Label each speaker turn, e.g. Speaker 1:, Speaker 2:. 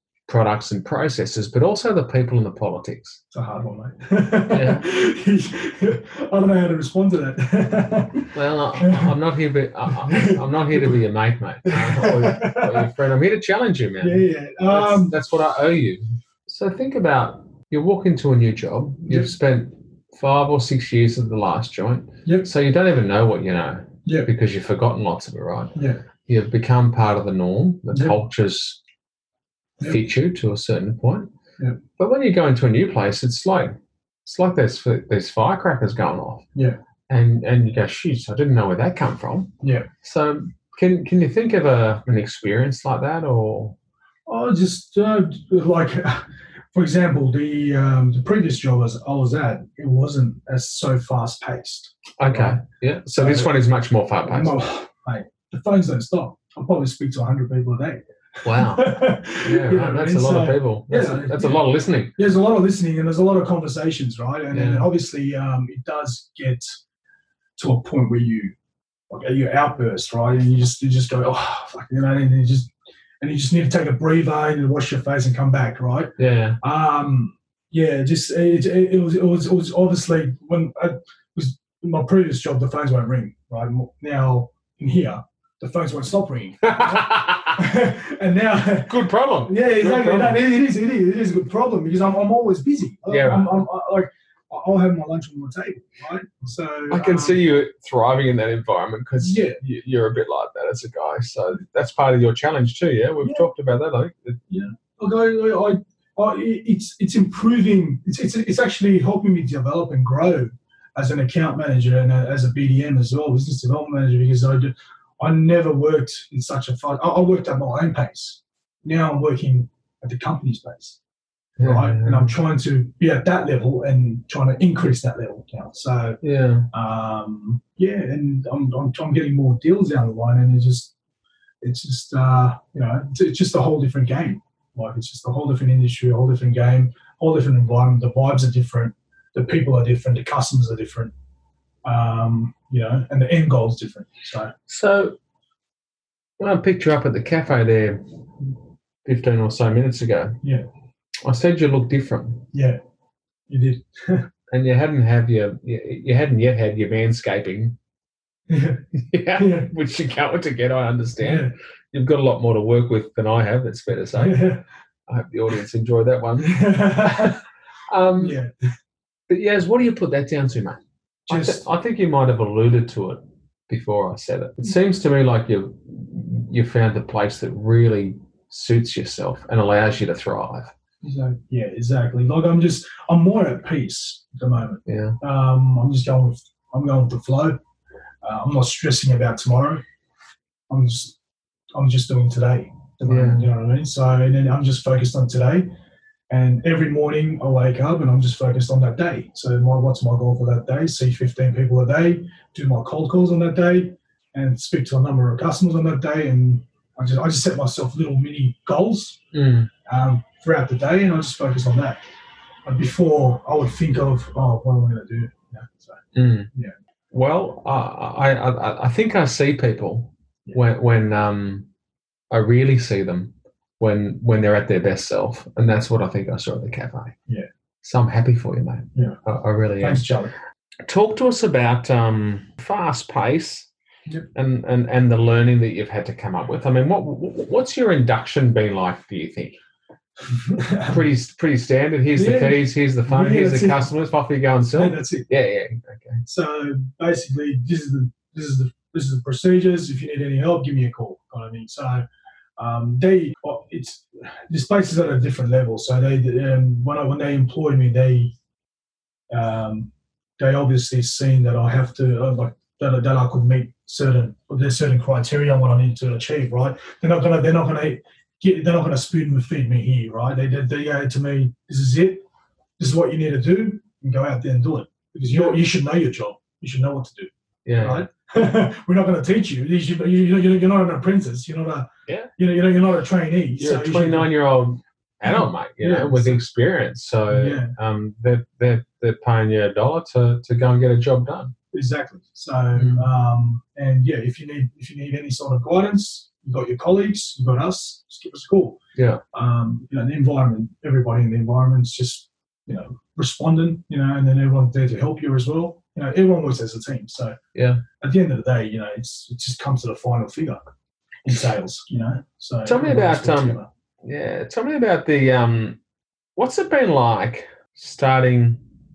Speaker 1: products and processes but also the people and the politics
Speaker 2: It's a hard one, mate. I don't know how to respond to that.
Speaker 1: well I, i'm not here but I, i'm not here to be your mate mate or your- or your friend i'm here to challenge you man
Speaker 2: yeah, yeah.
Speaker 1: That's,
Speaker 2: Um,
Speaker 1: that's what I owe you. So think about you walk into a new job. You've
Speaker 2: Yep.
Speaker 1: spent five or six years at the last joint.
Speaker 2: Yep.
Speaker 1: So you don't even know what you know.
Speaker 2: Yep.
Speaker 1: Because you've forgotten lots of it, right?
Speaker 2: yeah,
Speaker 1: You've become part of the norm. The
Speaker 2: Yep.
Speaker 1: culture's
Speaker 2: Yep.
Speaker 1: fit you to a certain point.
Speaker 2: Yep.
Speaker 1: But when you go into a new place, it's like it's like there's there's firecrackers going off.
Speaker 2: Yeah.
Speaker 1: And and you go, shoot, I didn't know where that come from.
Speaker 2: yeah.
Speaker 1: So can can you think of a an experience like that or
Speaker 2: I just uh, like, for example, the um, the previous job as I was at, it wasn't as so fast paced.
Speaker 1: Okay.
Speaker 2: Right.
Speaker 1: Yeah. So this one is much more fast paced.
Speaker 2: Mate, the phones don't stop. I probably speak to 100 people a day.
Speaker 1: Wow. Yeah,
Speaker 2: You know
Speaker 1: right.
Speaker 2: what I
Speaker 1: that's a
Speaker 2: mean?
Speaker 1: lot of
Speaker 2: So,
Speaker 1: people. That's,
Speaker 2: yeah,
Speaker 1: that's a
Speaker 2: yeah.
Speaker 1: lot of listening.
Speaker 2: uh, There's a lot of listening and there's a lot of conversations, right? And, and
Speaker 1: Yeah.
Speaker 2: obviously, um, it does get to a point where you, okay, you outburst, right? And you just you just go, oh, fuck, you know, and you just and you just need to take a breather and wash your face and come back, right?
Speaker 1: Yeah.
Speaker 2: Um, yeah, just it, it, it was it was it was obviously when I was in my previous job, the phones won't ring. Right now, in here, the phones won't stop ringing. and now,
Speaker 1: Good problem.
Speaker 2: yeah, exactly.
Speaker 1: problem.
Speaker 2: No, it is. It is. It is a good problem because I'm, I'm always busy. I-
Speaker 1: Yeah.
Speaker 2: I'm, I'm, I, like I'll have my lunch on my table, right? So
Speaker 1: I can
Speaker 2: um,
Speaker 1: see you thriving in that environment because
Speaker 2: Yeah.
Speaker 1: you're a bit like that as a guy. So that's part of your challenge too. Yeah, we've
Speaker 2: Yeah.
Speaker 1: talked about that. I think.
Speaker 2: Look, I, I, I, I- it's it's improving. It's, it's it's actually helping me develop and grow as an account manager and a, as a BDM as well, business development manager, because I do, I never worked in such a fun. I, I worked at my own pace. Now I'm working at the company's pace, right? And I'm trying to be at that level and trying to increase that level now. So
Speaker 1: Yeah.
Speaker 2: um, yeah, and I'm, I'm I'm getting more deals down the line, and it's just it's just uh, you know it's, it's just a whole different game. Like it's just a whole different industry, a whole different game, whole different environment. The vibes are different, the people are different, the customers are different. Um, you know, and the end goal is different. So
Speaker 1: So when I picked you up at the cafe there, fifteen or so minutes ago,
Speaker 2: Yeah.
Speaker 1: I said you look different,
Speaker 2: yeah, you did.
Speaker 1: and you hadn't have your you you hadn't yet had your manscaping.
Speaker 2: yeah,
Speaker 1: Yeah.
Speaker 2: yeah,
Speaker 1: Which you're going to get, I understand.
Speaker 2: yeah,
Speaker 1: You've got a lot more to work with than I have. It's fair to say.
Speaker 2: yeah,
Speaker 1: I hope the audience enjoyed that one. Um,
Speaker 2: yeah.
Speaker 1: But Yaz, what do you put that down to, mate? I, th-
Speaker 2: Just
Speaker 1: I think you might have alluded to it before I said it. It seems to me like you you found a place that really suits yourself and allows you to thrive.
Speaker 2: so, yeah, exactly. Like I'm just I'm more at peace at the moment.
Speaker 1: Yeah,
Speaker 2: Um, I'm just going with I'm going with the flow. Uh, I'm not stressing about tomorrow. I'm just I'm just doing today. at the moment, You know what I mean? So and then I'm just focused on today. And every morning I wake up and I'm just focused on that day. So my what's my goal for that day? See 15 people a day, do my cold calls on that day, and speak to a number of customers on that day. And I just I just set myself little mini goals
Speaker 1: mm.
Speaker 2: um, throughout the day, and I just focus on that. But before, I would think of, oh, what am I going to do? You know, so,
Speaker 1: Mm.
Speaker 2: Yeah.
Speaker 1: Well, I I, I I think I see people when when um I really see them when when they're at their best self, and that's what I think I saw at the cafe.
Speaker 2: Yeah.
Speaker 1: So I'm happy for you, mate.
Speaker 2: Yeah.
Speaker 1: I, I really am.
Speaker 2: Thanks, Charlie.
Speaker 1: talk to us about um, fast pace
Speaker 2: Yep.
Speaker 1: and, and and the learning that you've had to come up with. I mean, what what's your induction been like? Do you think
Speaker 2: yeah,
Speaker 1: pretty pretty standard? Here's the
Speaker 2: Um, Yeah.
Speaker 1: keys, here's the phone,
Speaker 2: Yeah,
Speaker 1: here's
Speaker 2: that's
Speaker 1: the
Speaker 2: it.
Speaker 1: customers. Off you go and sell.
Speaker 2: that's it.
Speaker 1: Yeah, yeah, okay.
Speaker 2: So basically, this is the this is the this is the procedures. If you need any help, give me a call, kind of thing. So um, they well, it's this place is at a different level. So they um, when I, when they employed me, they um, they obviously seen that I have to uh, like that, I- that I could meet certain there's certain criteria on what I need to achieve. Right? They're not gonna they're not gonna get, they're not gonna spoon feed me here. Right? They they, they go to me. This is it. This is what you need to do, and go out there and do it because you you should know your job. You should know what to do.
Speaker 1: Yeah,
Speaker 2: Right? We're not going to teach you. You should, you, you- you're not an apprentice. You're not a
Speaker 1: Yeah.
Speaker 2: You know, you're not, you're not a trainee.
Speaker 1: you're
Speaker 2: so
Speaker 1: a
Speaker 2: you should-
Speaker 1: 29 year old adult, mate. You
Speaker 2: Yeah.
Speaker 1: know, with experience. So
Speaker 2: Yeah.
Speaker 1: um, they're they're they're paying you a dollar to to go and get a job done.
Speaker 2: exactly. So
Speaker 1: Mm.
Speaker 2: um, and yeah, if you need if you need any sort of guidance, you've got your colleagues, you've got us. Just give us a call.
Speaker 1: Yeah.
Speaker 2: Um, you know, the environment. Everybody in the environment's just you know responding. You know, and then everyone's there to help you as well. You know, everyone works as a team. So
Speaker 1: Yeah.
Speaker 2: At the end of the day, you know, it's it just comes to the final figure in sales. You know. So
Speaker 1: Tell me
Speaker 2: everyone works
Speaker 1: about, um,
Speaker 2: together.
Speaker 1: Yeah, tell me about the um, what's it been like starting